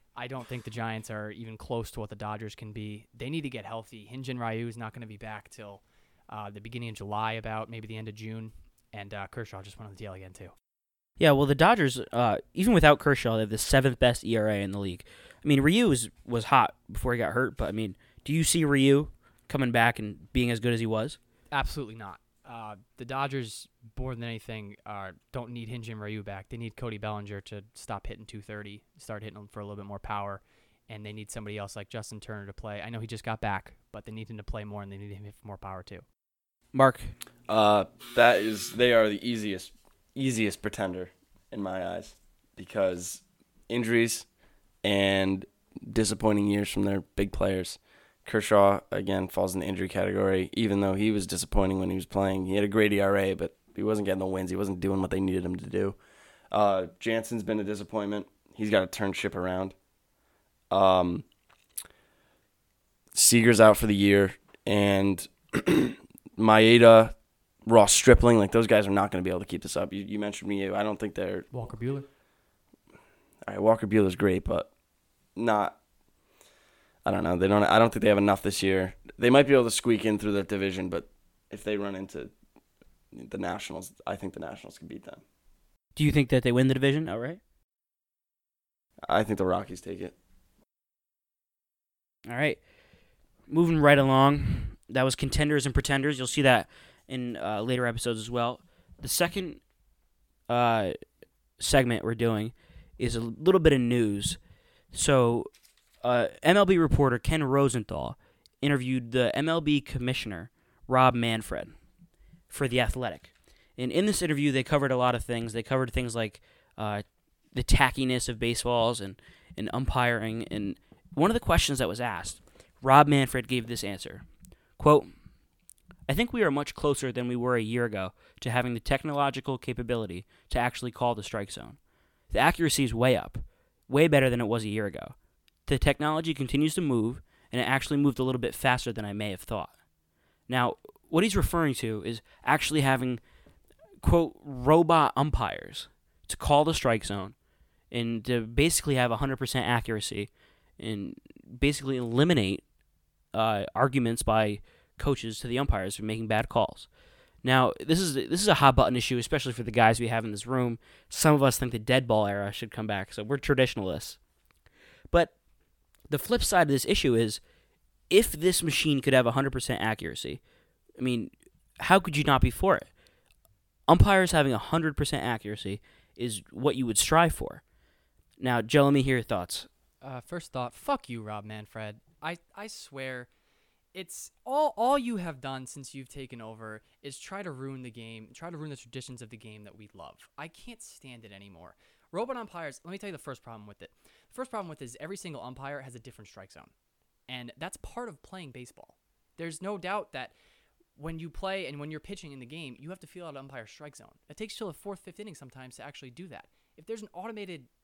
I don't think the Giants are even close to what the Dodgers can be. They need to get healthy. Hyun-Jin Ryu is not going to be back till uh, the beginning of July, about maybe the end of June. And uh, Kershaw just went on the DL again too. Yeah, well, the Dodgers, uh, even without Kershaw, they have the seventh best ERA in the league. I mean, Ryu was, was hot before he got hurt, but I mean, do you see Ryu coming back and being as good as he was? Absolutely not. Uh, the Dodgers, more than anything, uh, don't need Hyun-Jin Ryu back. They need Cody Bellinger to stop hitting 230, start hitting them for a little bit more power, and they need somebody else like Justin Turner to play. I know he just got back, but they need him to play more, and they need him to hit for more power too. Mark, Uh, that is, they are the easiest, easiest pretender in my eyes because injuries and disappointing years from their big players. Kershaw again falls in the injury category, even though he was disappointing when he was playing. He had a great ERA, but he wasn't getting the wins. He wasn't doing what they needed him to do. Uh, Jansen's been a disappointment. He's got to turn ship around. Um, Seager's out for the year, and Maeda, Ross Stripling, like those guys are not going to be able to keep this up. You, you mentioned me. I don't think they're. Walker Buehler. All right, Walker Buehler's great, but not. I don't know. They don't. I don't think they have enough this year. They might be able to squeak in through that division, but if they run into the Nationals, I think the Nationals can beat them. do you think that they win the division outright? I think the Rockies take it. All right. Moving right along. That was contenders and pretenders. You'll see that in uh, later episodes as well. The second uh, segment we're doing is a little bit of news. So, uh, MLB reporter Ken Rosenthal interviewed the MLB commissioner, Rob Manfred, for The Athletic. And in this interview, they covered a lot of things. They covered things like uh, the tackiness of baseballs and, and umpiring. And one of the questions that was asked, Rob Manfred gave this answer. Quote, I think we are much closer than we were a year ago to having the technological capability to actually call the strike zone. The accuracy is way up, way better than it was a year ago. The technology continues to move, and it actually moved a little bit faster than I may have thought. Now, what he's referring to is actually having, quote, robot umpires to call the strike zone and to basically have 100% accuracy and basically eliminate uh, arguments by coaches to the umpires for making bad calls. Now, this is this is a hot button issue, especially for the guys we have in this room. Some of us think the dead ball era should come back, so we're traditionalists. But the flip side of this issue is, if this machine could have 100% accuracy, I mean, how could you not be for it? Umpires having 100% accuracy is what you would strive for. Now, Joe, let me hear your thoughts. Uh, first thought, fuck you, Rob Manfred. I, I swear, it's all all you have done since you've taken over is try to ruin the game, try to ruin the traditions of the game that we love. I can't stand it anymore. Robot umpires. Let me tell you the first problem with it. The first problem with it is every single umpire has a different strike zone, and that's part of playing baseball. There's no doubt that when you play and when you're pitching in the game, you have to feel out umpire strike zone. It takes till the fourth, fifth inning sometimes to actually do that. If there's an automated